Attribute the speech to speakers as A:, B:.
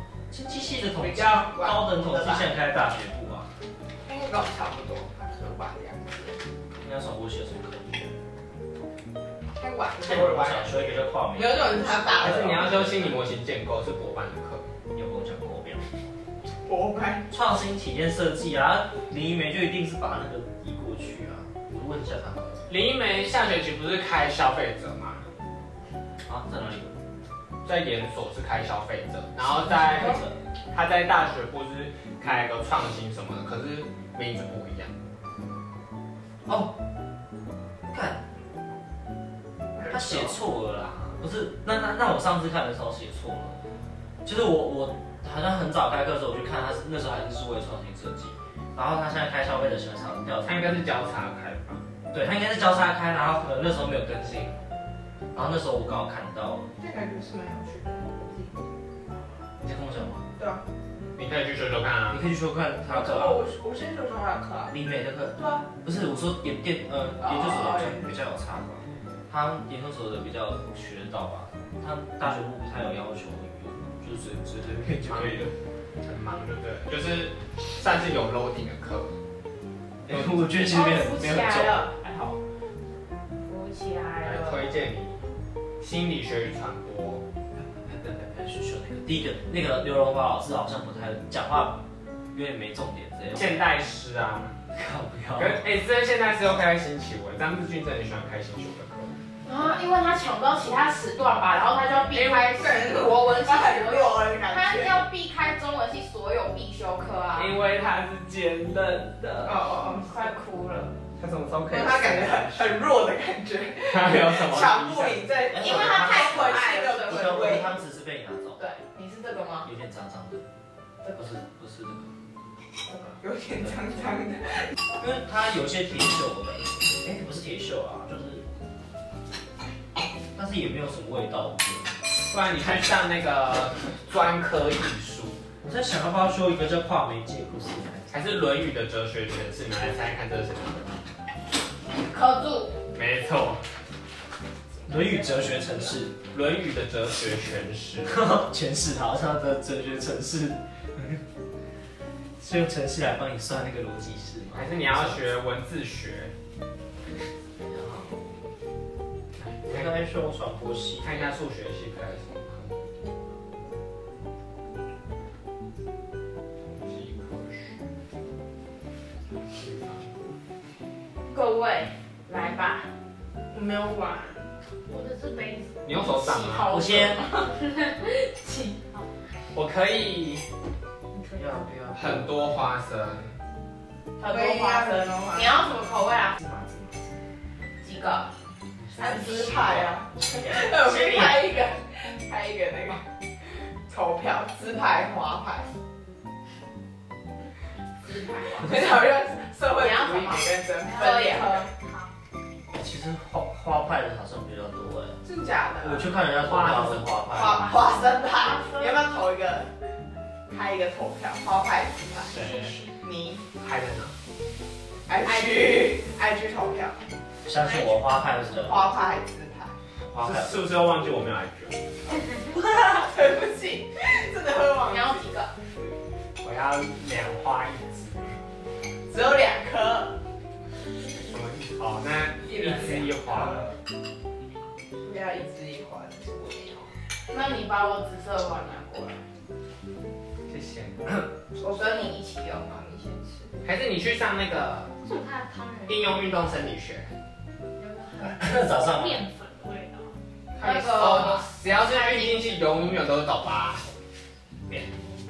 A: 经济系的统
B: 比
A: 计，
B: 较
A: 高等统计现在开大学部啊，
B: 应该跟我差不多，很晚这样子，
A: 应该算我写的可以。
B: 太晚了，
A: 这会儿我想修一个叫跨媒，
B: 没有这种人才大
C: 还
B: 了
C: 是你要修心理模型建构是博班的课，
A: 你有跟我讲过我不要。
B: 博班，
A: 创新体验设计啊，林一梅就一定是把那个移过去啊。我就问一下他们
C: 林一梅下学期不是开消费者吗？
A: 啊，在哪里？
C: 在研所是开消费者，然后在
A: 或者
C: 他在大学部是开一个创新什么的，可是名字不一样。
A: 哦，看他写错了啦，不是？那那那我上次看的时候写错了，就是我我好像很早开课的时候我去看，他是那时候还是数位创新设计，然后他现在开消费者市场调查
C: 他，应该是交叉开吧？
A: 对他应该是交叉开，然后可能那时候没有更新，然后那时候我刚好看到，
B: 这感觉是蛮有趣的。
A: 你在跟我讲吗？
B: 对啊，
C: 你可以去修修看啊
A: 你。可以去收看他的课啊，
B: 哦我我先说说他的课啊，
A: 林美的课。
B: 对啊，
A: 不是我说研电呃研究所的比较比较有差吧，他研究所的比较学得到吧，他大学部他有要求语言，就是随随随便就可以了。
C: 很忙，对不对？就是算是有 loading 的课。
A: 哎我觉得其实没有
D: 哦扶
A: 没有
D: 起来
A: 很重
D: 了，
A: 还好。
D: 扶起来
C: 来
D: 了。
C: 推荐你心理学与传播。
A: 去修那个第一个那个刘荣华老师好像不太讲话，有点没重点之类的。
C: 现代诗啊，
A: 靠不要
C: 可是哎，这、现代诗又开新奇文，张志俊真的很喜欢开新奇文的课。
D: 啊，因为他抢不到其他时段吧，然后他就要避
B: 哎
D: 开国文系所有，
B: 人
D: 他要避开中文系所有必修课啊。
C: 因为他是坚韧的
B: 哦，哦哦，
D: 快哭了，
C: 他什么时候可以？
B: 他感觉很很弱的感觉，
C: 他没有什么
B: 小
C: 理
B: 布
C: 想
B: 你在，
D: 因为他太可爱了
A: 你的文汤匙是被你拿走，
D: 对，你是这个吗？
A: 有点脏脏的，不是不是这个，
B: 有点脏脏的。
A: 因为他有些铁锈的，哎不是铁锈啊，就是，但是也没有什么味道。
C: 不然你去上那个专科艺术，
A: 我在想要不要修一个叫跨媒介故事
C: 还是《论语》的哲学诠 释？你们来猜猜看这是什么？
D: 可住，
C: 没错，
A: 《论语哲学城市
C: 《论语》的哲学诠释。》，
A: 全是好像的哲学城市，是用城市来帮你算那个逻辑是吗？
C: 还是你要学文字学？
A: 我刚才说我传播系，
C: 看一下数学系开什么课？几科学？
D: 各位来吧，
B: 我没有玩，
E: 我的是杯子，
C: 你用手掌
D: 起
C: 吗？
D: 头
A: 我先
E: 请好，
C: 我可以
A: 要不要？
C: 很多花生，
D: 很多花生。
B: 哦
D: 你要什么口味啊？
A: 芝麻芝
D: 几个？
B: 三只派啊，
A: 麻，
B: 我们开一个，开一个那个投票，自拍花牌，
D: 自拍。
B: 很讨厌社会主义每个人
D: 喝
B: 分
D: 也
B: 裂，
D: 喝。
A: 其实花花派的好像比较多哎，
B: 真假的
A: 我
B: 啊？
A: 去看人家投票是花派，
B: 花花生派，你要不要投一个？开一个投票，花牌、自拍，
C: 对，
B: 你
C: 还在哪？
B: IG IG 投票，
A: 相信我花派是真的
B: 花牌、自拍。
A: 花派
C: 是是不是又忘记我没有 IG？
B: 对不起，真的会忘
D: 你
B: 记。
D: 要几个？
C: 我要两花一枝。
B: 只有两颗，
C: 什么意思？好，那一枝一花了。
B: 不要一枝一花的，我没有。
D: 那你把我紫色的碗拿过来，
C: 谢谢。
D: 我跟你一起用。
B: 好，你先吃。
C: 还是你去上那个
E: 祝他的汤圆
C: 应用运动生理学，
E: 有没有很
A: 早上吗？
E: 面粉的味道？
D: 那个
C: 哦只要是运动系，永远都是走吧。